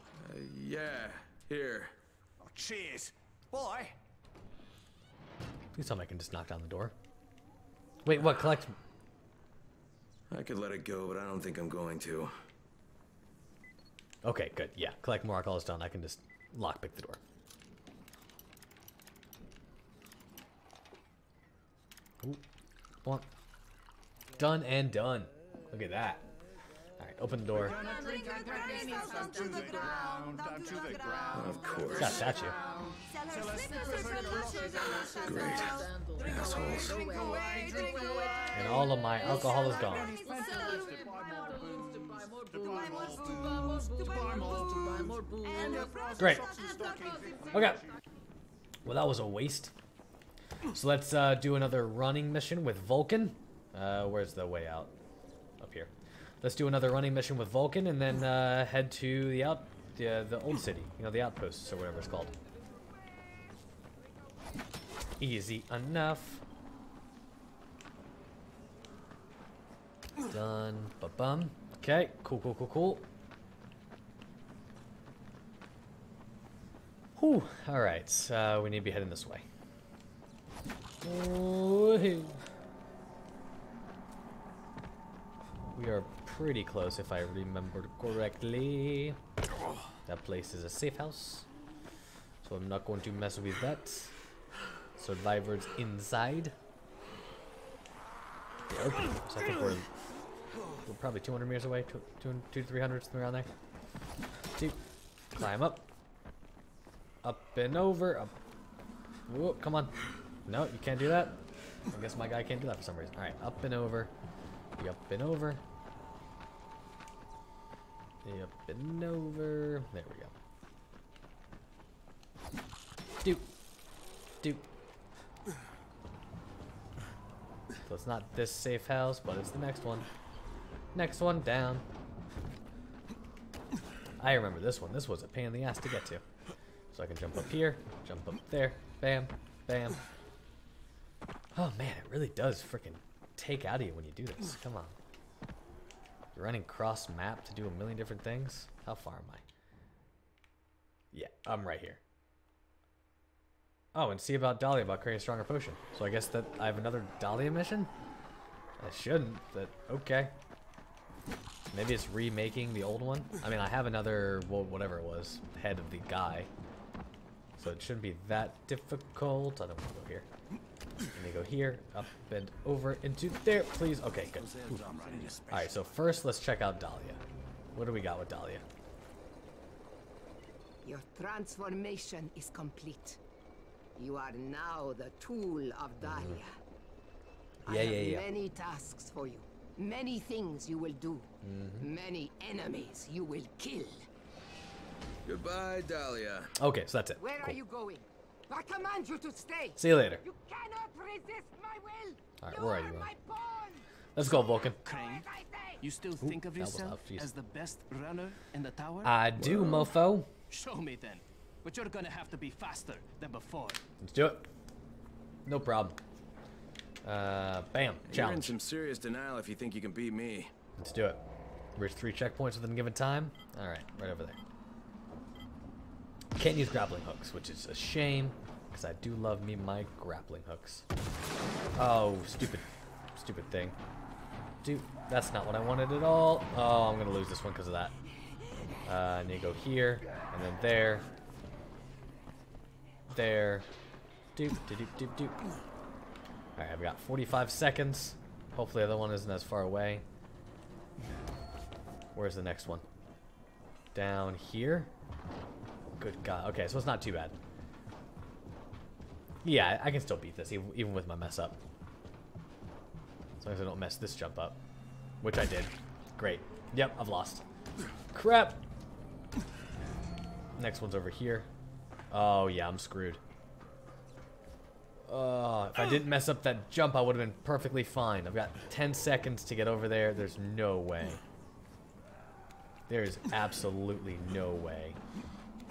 Uh, yeah, here. Oh, cheers. Bye. Please tell me I can just knock down the door. Wait, what? Collect. I could let it go, but I don't think I'm going to. Okay, good. Yeah, collect more alcohol is done. I can just lockpick the door. Ooh, one. Done and done. Look at that. All right, open the door. Of course. Got a statue. Great. Assholes. And all of my alcohol is gone. Great. Okay. Well, that was a waste. So let's uh, do another running mission with Vulcan. Uh, where's the way out? Up here. Let's do another running mission with Vulcan, and then uh, head to the out, the uh, the old city. You know, the outposts or whatever it's called. Easy enough. Done. Ba bum. Okay. Cool. Cool. Cool. Cool. Whew. All right. Uh, we need to be heading this way. We are pretty close, if I remember correctly. That place is a safe house, so I'm not going to mess with that. Survivors inside. Open, so I think we're we're probably 200 meters away, two, two, two to 300, something around there. Two, climb up, up and over, up. Whoa, come on. No, you can't do that. I guess my guy can't do that for some reason. All right, up and over, up and over, up and over. There we go. Doop, doop. So it's not this safe house, but it's the next one. Next one down. I remember this one. This was a pain in the ass to get to. So I can jump up here, jump up there, bam, bam. Oh man, it really does freaking take out of you when you do this. Come on. You're running cross map to do a million different things? How far am I? Yeah, I'm right here. Oh, and see about Dahlia about creating a stronger potion. So I guess that I have another Dahlia mission? I shouldn't, but okay. Maybe it's remaking the old one. I mean, I have another, well, whatever it was, head of the guy. So it shouldn't be that difficult. I don't want to go here. Let me go here, up and over into there, please. Okay, good. Alright, so first let's check out Dahlia. What do we got with Dahlia? Your transformation is complete. You are now the tool of mm-hmm. Dahlia. I Yeah, have yeah, yeah. many tasks for you. Many things you will do. Mm-hmm. Many enemies you will kill. Goodbye, Dahlia. Okay, so that's it. Where are you going? I command you to stay. See you later. You cannot resist my will. All right, you where are are you, my. Let's go, Vulcan. Crane, you still think of yourself as the best runner in the tower? I do, mofo. Show me then. But you're gonna have to be faster than before. Let's do it. No problem. Uh, bam. You're in Challenge. some serious denial if you think you can beat me. Let's do it. Reach three checkpoints within a given time. All right, right over there. Can't use grappling hooks, which is a shame, because I do love me my grappling hooks. Oh, stupid, stupid thing. Dude, that's not what I wanted at all. Oh, I'm gonna lose this one because of that. Uh, I need to go here, and then there. There. Doop, doop, doop, doop. Alright, I've got 45 seconds. Hopefully the other one isn't as far away. Where's the next one? Down here? Good God. Okay, so it's not too bad. Yeah, I can still beat this, even, even with my mess up. As long as I don't mess this jump up. Which I did. Great. Yep, I've lost. Crap! Next one's over here. Oh, yeah, I'm screwed. If I didn't mess up that jump, I would have been perfectly fine. I've got 10 seconds to get over there. There's no way. There is absolutely no way.